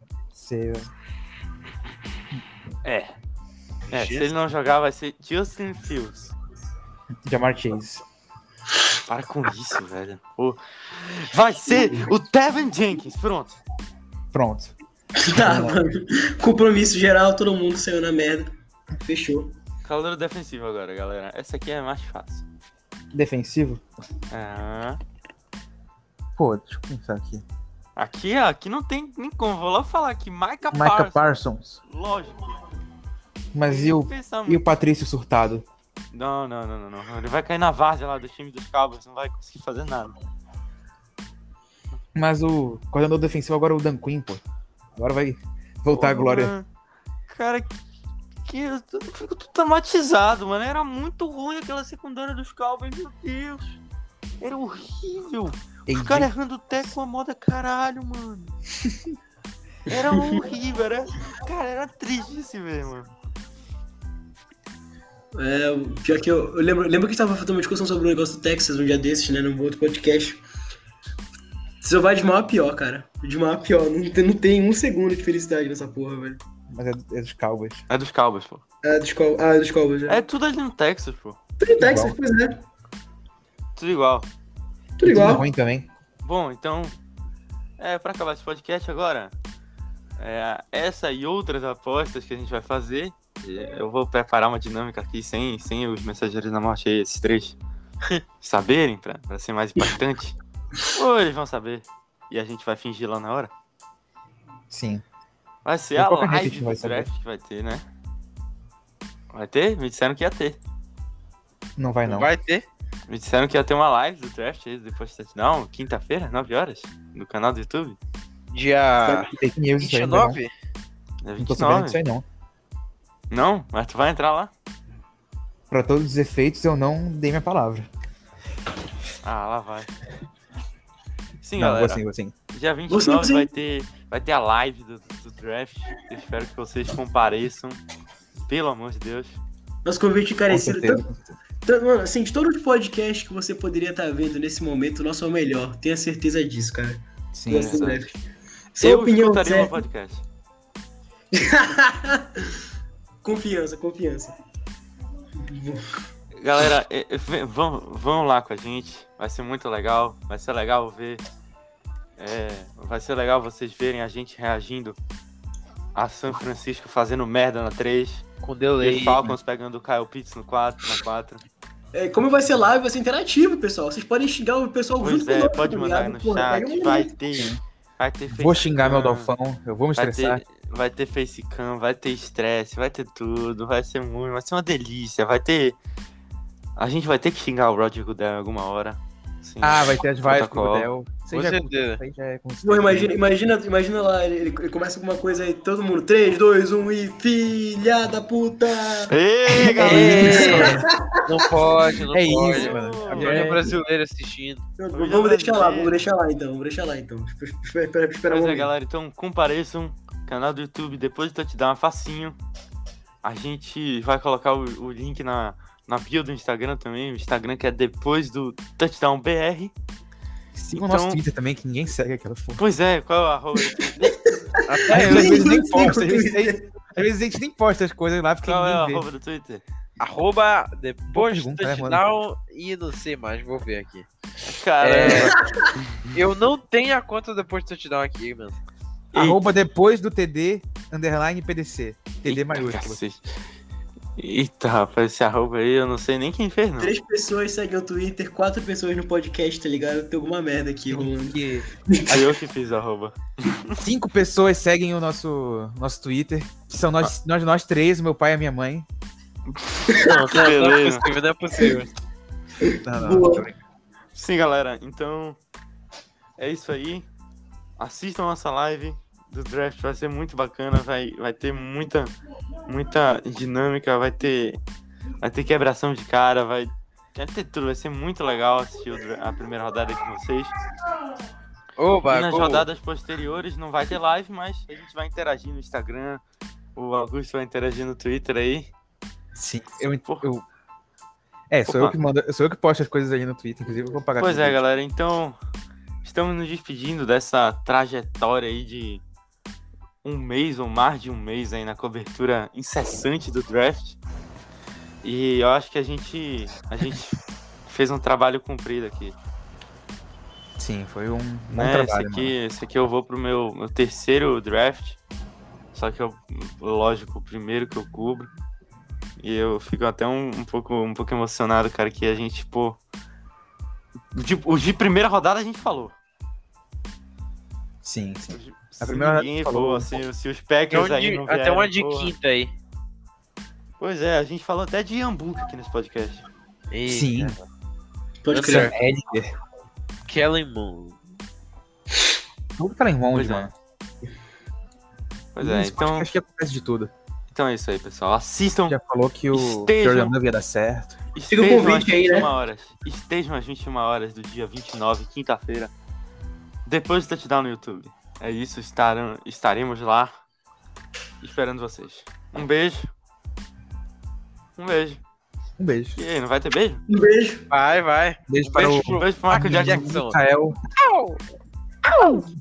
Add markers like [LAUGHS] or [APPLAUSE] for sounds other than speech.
Seu- É. É, se Justin- ele não jogar, vai ser Justin Fields. Jamar Chase. Para com isso, velho. Pô. Vai ser o Tevin Jenkins. Pronto. Pronto. [LAUGHS] Tá, mano. Compromisso geral, todo mundo saiu na merda. Fechou. Calor defensivo agora, galera. Essa aqui é mais fácil. Defensivo? Ah, Pô, deixa eu pensar aqui. aqui, ó, aqui não tem nem como. Vou lá falar que Micah Micah Parsons. Parsons. Lógico. Mas e o, Pensar e muito. o Patrício Surtado? Não, não, não, não, não. Ele vai cair na várzea lá do time dos Cowboys. Não vai conseguir fazer nada. Mas o coordenador defensivo agora é o Dan Quinn, pô. Agora vai voltar a Porra, glória. Cara, que, que eu tô- eu fico tudo traumatizado, mano. Era muito ruim aquela secundária dos Cowboys, meu Deus. Era horrível. Os AJ caras errando o teco a moda [LAUGHS] caralho, mano. Era horrível, era. Cara, era triste esse ver, mano. É, o pior que eu, eu lembro, eu lembro que estava fazendo uma discussão sobre o negócio do Texas um dia desses, né? Num outro podcast. Só vai de mal a pior, cara. De mal a pior. Não tem, não tem um segundo de felicidade nessa porra, velho. Mas é, é dos Cowboys. É dos Cowboys, pô. Ah, dos Cowboys. Ah, dos Cowboys. É É. tudo ali no Texas, pô. Tudo Texas, pois é. Tudo igual. Tudo Tudo igual. ruim também. Bom, então, é para acabar esse podcast agora. é, essa e outras apostas que a gente vai fazer. é, Eu vou preparar uma dinâmica aqui sem, sem os mensageiros da morte aí, esses três, [LAUGHS] saberem, pra, pra ser [LAUGHS] mais impactante. Ou eles vão saber. E a gente vai fingir lá na hora. Sim. Vai ser Tem a pouca gente live é que do vai draft saber. que vai ter, né? Vai ter? Me disseram que ia ter. Não vai não. Vai ter? Me disseram que ia ter uma live do draft aí depois do touchdown, quinta-feira, 9 horas, no canal do YouTube. Dia Fake news né? isso aí, não vai não. 29? É Não tô sabendo disso 29. aí não. Não? Mas tu vai entrar lá? Pra todos os efeitos, eu não dei minha palavra. Ah, lá vai. Sim, não, assim, galera. vou sim, vou sim. Dia Você não 29 vai ter, vai ter a live do, do draft. Eu espero que vocês compareçam. Pelo amor de Deus. Nosso convite Com encarecido. certeza. Tanto- Mano, assim, de todo podcast que você poderia estar vendo nesse momento, o nosso é o melhor. Tenha certeza disso, cara. Sim. Tenha certeza. verdade. Sua eu opinião, escutaria Zé. um [LAUGHS] podcast. confiança, confiança. Galera, eh, eh, vem- vão, vão lá com a gente. Vai ser muito legal. Vai ser legal ver. é, vai ser legal vocês verem a gente reagindo a São Francisco fazendo merda na 3. Com E delay. Falcons pegando o Kyle Pitts no 4, na 4. É, como vai ser live, vai ser interativo, pessoal. Vocês podem xingar o pessoal Pois junto é, conosco, pode tá mandar aí ligado? no Porra, aí é um chat. momento. Vai ter. Vai ter Vou face xingar meu cam, Dolfão, eu vou me Vai estressar. ter, vai ter facecam, vai ter estresse, vai ter tudo, vai ser muito, vai ser uma delícia, vai ter. A gente vai ter que xingar o Roger Goodell em alguma hora. Sim. Ah, vai ter as vibes do Protocolo. Godel. Com certeza. Aí já é com Pô, imagina, imagina, imagina lá, ele, ele começa com uma coisa aí, todo mundo. 3, 2, 1 e filha da puta! Ei, galera! Ei, não pode, não É pode. isso, mano. Olha, Família É- brasileira assistindo. Vamos vamos deixar lá, vamos deixar lá então, vamos deixar lá então. Espera, espera, espera um Pois é, momento. galera, então compareçam. Canal do YouTube, depois do touchdown, é facinho. A gente vai colocar o, o link na, na bio do Instagram também. O Instagram que é depois do touchdown BR. Siga o nosso Então- Twitter também, que ninguém segue aquela porra. Pois é, qual é o arroba? É, Até às eu. vezes Ninguém nem posta, às segue o vezes nem- às vezes a gente nem posta as coisas lá, porque Qual é o ninguém vê. arroba do Twitter? Arroba depois do pergunta, né, mano? Hum. touchdown e não sei mais, vou ver aqui. Caramba. É, Eu não tenho a conta depois do touchdown aqui, mano. Eita. Arroba depois do TD, underline PDC. TD Eita, maiúsculo. cacete. Eita, rapaz, esse arroba aí, eu não sei nem quem fez, não. Três pessoas seguem o Twitter, quatro pessoas no podcast, tá ligado? Tem alguma merda aqui rolando. Que Aí eu que fiz o arroba. cinco pessoas seguem o nosso, nosso Twitter, que são Ah. nós, nós, nós três, meu pai e a minha mãe. Não, que Não, não é beleza. possível, não é possível. Não, não, Boa. tá bem. Sim, galera, então é isso aí. Assistam a nossa live do draft, vai ser muito bacana, vai, vai ter muita muita dinâmica, vai ter vai ter quebração de cara, vai, vai ter tudo, vai ser muito legal assistir o dra- a primeira rodada aqui com vocês. Oba, E nas gol. rodadas posteriores não vai ter live, mas a gente vai interagir no Instagram, o Augusto vai interagir no Twitter aí. Sim, eu, Porra. eu- É, sou eu, que mando, sou eu que posto as coisas ali no Twitter, inclusive eu vou pagar Pois tudo. é, galera, então estamos nos despedindo dessa trajetória aí de um mês ou mais de um mês aí na cobertura incessante do draft. E eu acho que a gente a gente [LAUGHS] fez um trabalho cumprido aqui. Sim, foi um bom né? trabalho, esse, aqui, esse aqui eu vou pro meu, meu terceiro draft. Só que eu, lógico, o primeiro que eu cubro. E eu fico até um, um pouco, um pouco emocionado, cara, que a gente, pô. De, o de primeira rodada a gente falou. mano. Sim, sim. Se primeira rodada ninguém a gente falou. voou, se, se os Até, Packers onde- aí não vieram, até uma um de porra. quinta aí. Pois é, a gente falou até de Hamburgo aqui nesse podcast. E Sim. tá Pode Nossa, crer. É, Kellen Moon. tudo tá em longe, Pois é. mano. Pois é, Hum, Esse então, Acho que acontece de tudo. então é isso aí, pessoal. Assistam Já falou que o Estejam- Jordan Love ia dar certo. Fica o Estejam às convite aí, 21 né? horas. Estejam às 21 horas do dia 29, quinta-feira. Depois do touchdown no YouTube. É isso, estarão, estaremos lá esperando vocês. Um beijo. Um beijo. Um beijo. Um E aí, não vai ter beijo? Um beijo. Vai, vai. Beijo para Beijo o Um beijo pro Michael Jackson. Jackson. Michael.